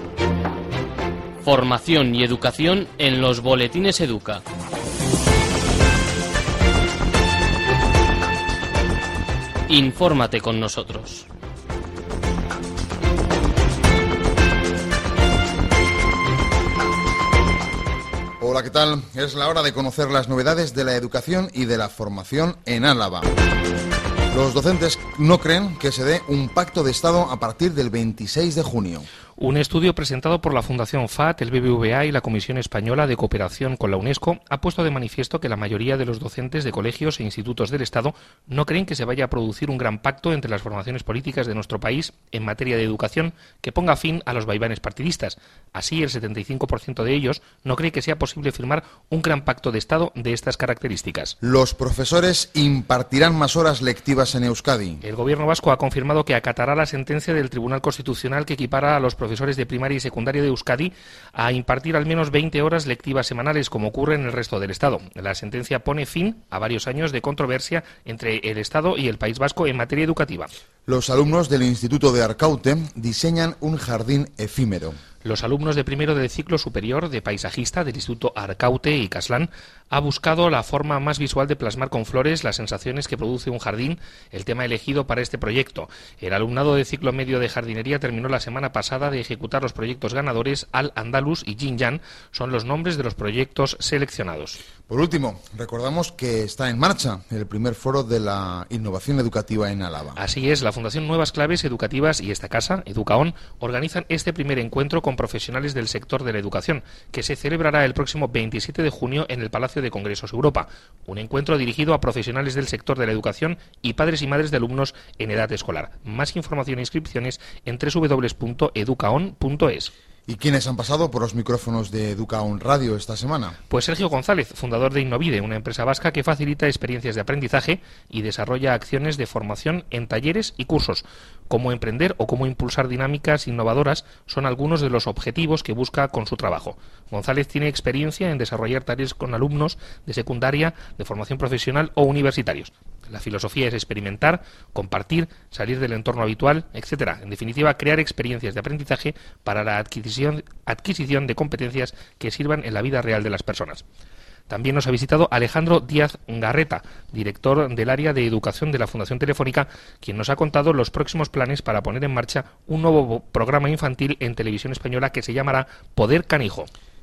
Formación y educación en los boletines Educa. Infórmate con nosotros. Hola, ¿qué tal? Es la hora de conocer las novedades de la educación y de la formación en Álava. Los docentes no creen que se dé un pacto de Estado a partir del 26 de junio. Un estudio presentado por la Fundación FAT, el BBVA y la Comisión Española de Cooperación con la UNESCO ha puesto de manifiesto que la mayoría de los docentes de colegios e institutos del Estado no creen que se vaya a producir un gran pacto entre las formaciones políticas de nuestro país en materia de educación que ponga fin a los vaivanes partidistas. Así, el 75% de ellos no cree que sea posible firmar un gran pacto de Estado de estas características. Los profesores impartirán más horas lectivas en Euskadi. El Gobierno vasco ha confirmado que acatará la sentencia del Tribunal Constitucional que equipara a los profesores de primaria y secundaria de Euskadi a impartir al menos 20 horas lectivas semanales, como ocurre en el resto del Estado. La sentencia pone fin a varios años de controversia entre el Estado y el País Vasco en materia educativa. Los alumnos del Instituto de Arcaute diseñan un jardín efímero. Los alumnos de primero del ciclo superior de paisajista del Instituto Arcaute y Caslán ha buscado la forma más visual de plasmar con flores las sensaciones que produce un jardín, el tema elegido para este proyecto. El alumnado de ciclo medio de jardinería terminó la semana pasada de ejecutar los proyectos ganadores Al Andalus y Jinjan, son los nombres de los proyectos seleccionados. Por último, recordamos que está en marcha el primer foro de la innovación educativa en Álava. Así es, la Fundación Nuevas Claves Educativas y esta casa, Educaon, organizan este primer encuentro con profesionales del sector de la educación, que se celebrará el próximo 27 de junio en el Palacio de Congresos Europa. Un encuentro dirigido a profesionales del sector de la educación y padres y madres de alumnos en edad escolar. Más información e inscripciones en www.educaon.es. ¿Y quiénes han pasado por los micrófonos de Educaon Radio esta semana? Pues Sergio González, fundador de Innovide, una empresa vasca que facilita experiencias de aprendizaje y desarrolla acciones de formación en talleres y cursos. Cómo emprender o cómo impulsar dinámicas innovadoras son algunos de los objetivos que busca con su trabajo. González tiene experiencia en desarrollar talleres con alumnos de secundaria, de formación profesional o universitarios. La filosofía es experimentar, compartir, salir del entorno habitual, etcétera. En definitiva, crear experiencias de aprendizaje para la adquisición, adquisición de competencias que sirvan en la vida real de las personas. También nos ha visitado Alejandro Díaz Garreta, director del área de educación de la Fundación Telefónica, quien nos ha contado los próximos planes para poner en marcha un nuevo programa infantil en televisión española que se llamará Poder Canijo.